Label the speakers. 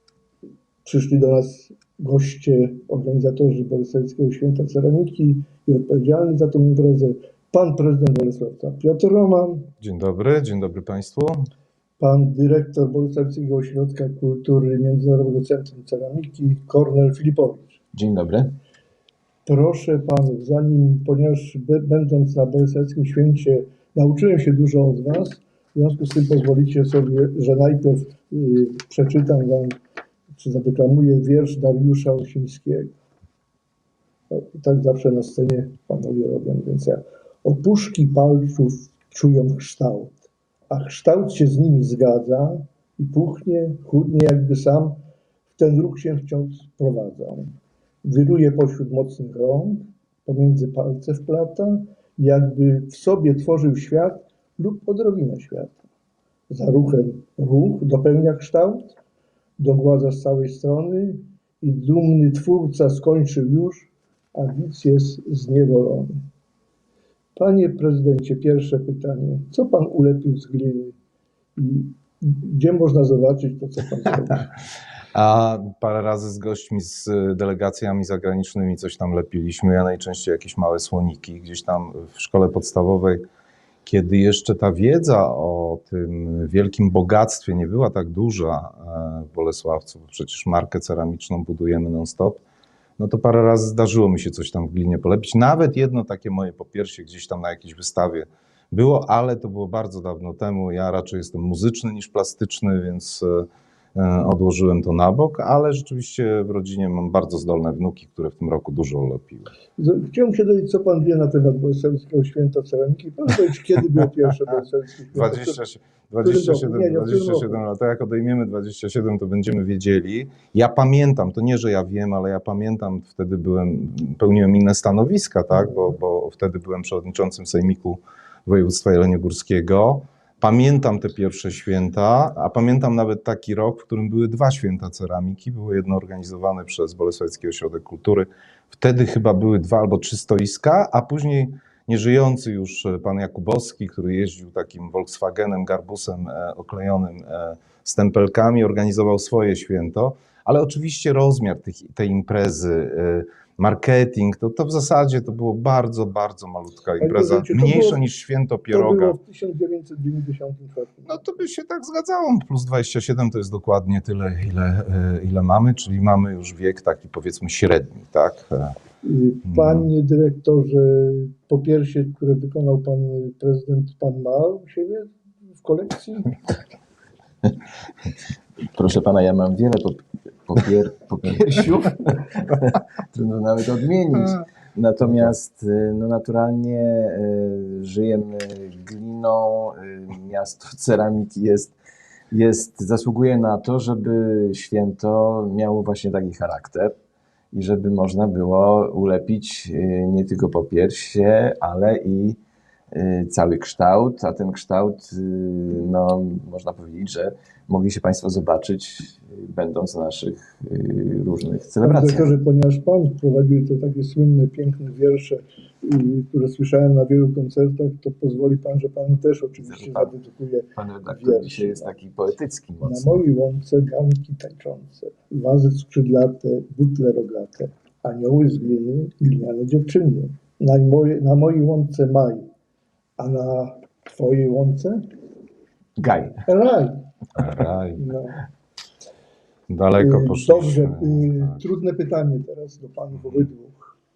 Speaker 1: Przyszli do nas goście, organizatorzy Bolesławskiego Święta Ceramiki i odpowiedzialni za tę imprezę pan prezydent Bolesławca Piotr Roman,
Speaker 2: Dzień dobry, dzień dobry Państwu.
Speaker 1: pan dyrektor Bolesławskiego Ośrodka Kultury Międzynarodowego Centrum Ceramiki Kornel Filipowicz.
Speaker 3: Dzień dobry.
Speaker 1: Proszę panów, zanim, ponieważ będąc na Bolesławskim Święcie nauczyłem się dużo od was, w związku z tym pozwolicie sobie, że najpierw y, przeczytam wam, czy zadeklamuję wiersz Dariusza Osińskiego. Tak zawsze na scenie panowie robią, więc ja. Opuszki palców czują kształt, a kształt się z nimi zgadza i puchnie, chudnie jakby sam w ten ruch się wciąż prowadzał. Wiruje pośród mocnych rąk, pomiędzy palce wplata, jakby w sobie tworzył świat lub odrobinę świata. Za ruchem ruch dopełnia kształt, dogładza z całej strony i dumny twórca skończył już, a widz jest zniewolony. Panie prezydencie, pierwsze pytanie. Co pan ulepił z gliny i gdzie można zobaczyć to, co pan zrobił?
Speaker 2: A parę razy z gośćmi, z delegacjami zagranicznymi coś tam lepiliśmy. Ja najczęściej jakieś małe słoniki gdzieś tam w szkole podstawowej. Kiedy jeszcze ta wiedza o tym wielkim bogactwie nie była tak duża e, w Bolesławcu, bo przecież markę ceramiczną budujemy non-stop, no to parę razy zdarzyło mi się coś tam w glinie polepić. Nawet jedno takie moje popiersie gdzieś tam na jakiejś wystawie było, ale to było bardzo dawno temu. Ja raczej jestem muzyczny niż plastyczny, więc e, odłożyłem to na bok, ale rzeczywiście w rodzinie mam bardzo zdolne wnuki, które w tym roku dużo lepiły.
Speaker 1: Z- Chciałbym się dowiedzieć, co pan wie na temat Bolesławskiego Święta Ceramiki. Pan powiedzieć, kiedy było pierwsze Bolesławskie Święto?
Speaker 2: 20, 27,
Speaker 1: Nie, nie, w którym
Speaker 2: 27 lat. Jak odejmiemy 27, to będziemy wiedzieli. Ja pamiętam, to nie, że ja wiem, ale ja pamiętam, wtedy byłem, pełniłem inne stanowiska, tak, bo, bo wtedy byłem przewodniczącym Sejmiku Województwa Jeleniogórskiego. Pamiętam te pierwsze święta, a pamiętam nawet taki rok, w którym były dwa święta ceramiki. Było jedno organizowane przez Bolesławski Ośrodek Kultury. Wtedy chyba były dwa albo trzy stoiska, a później nieżyjący już e, pan Jakubowski, który jeździł takim Volkswagenem, garbusem e, oklejonym e, stempelkami, organizował swoje święto, ale oczywiście rozmiar tych, tej imprezy, e, marketing, to, to w zasadzie to było bardzo, bardzo malutka impreza,
Speaker 1: to
Speaker 2: mniejsza
Speaker 1: było-
Speaker 2: niż święto
Speaker 1: To
Speaker 2: pieroga.
Speaker 1: było w 1994.
Speaker 2: No to by się tak zgadzało. Plus 27 to jest dokładnie tyle, ile, e, ile mamy, czyli mamy już wiek taki powiedzmy średni, tak? E,
Speaker 1: Y, Panie dyrektorze, popiersie, które wykonał pan prezydent, pan ma u siebie w kolekcji?
Speaker 3: Proszę pana, ja mam wiele pop, popier, popiersiów. Trudno nawet odmienić. Natomiast y, no naturalnie y, żyjemy gliną. y, Miasto ceramiki jest, jest, zasługuje na to, żeby święto miało właśnie taki charakter i żeby można było ulepić nie tylko popiersie, ale i cały kształt, a ten kształt, y, no, można powiedzieć, że mogli się Państwo zobaczyć, y, będąc na naszych y, różnych
Speaker 1: Panie
Speaker 3: celebracjach.
Speaker 1: dyrektorze, ponieważ pan prowadził te takie słynne, piękne wiersze, y, które słyszałem na wielu koncertach, to pozwoli pan, że panu też oczywiście
Speaker 3: Pan-
Speaker 1: zadedykuję
Speaker 3: Pan redaktor dzisiaj jest
Speaker 1: no.
Speaker 3: taki poetycki
Speaker 1: Na
Speaker 3: mocno.
Speaker 1: mojej łące garnki tańczące, wazy skrzydlate, butle rogate, anioły z gliny, gliniane dziewczyny. Na, moje, na mojej łące maj, a na twojej łące
Speaker 3: Gaj.
Speaker 1: raj.
Speaker 2: Raj.
Speaker 1: No.
Speaker 2: Daleko
Speaker 1: Y,
Speaker 2: poszliśmy.
Speaker 1: Dobrze, y,
Speaker 2: tak.
Speaker 1: trudne pytanie teraz do panów obydwu.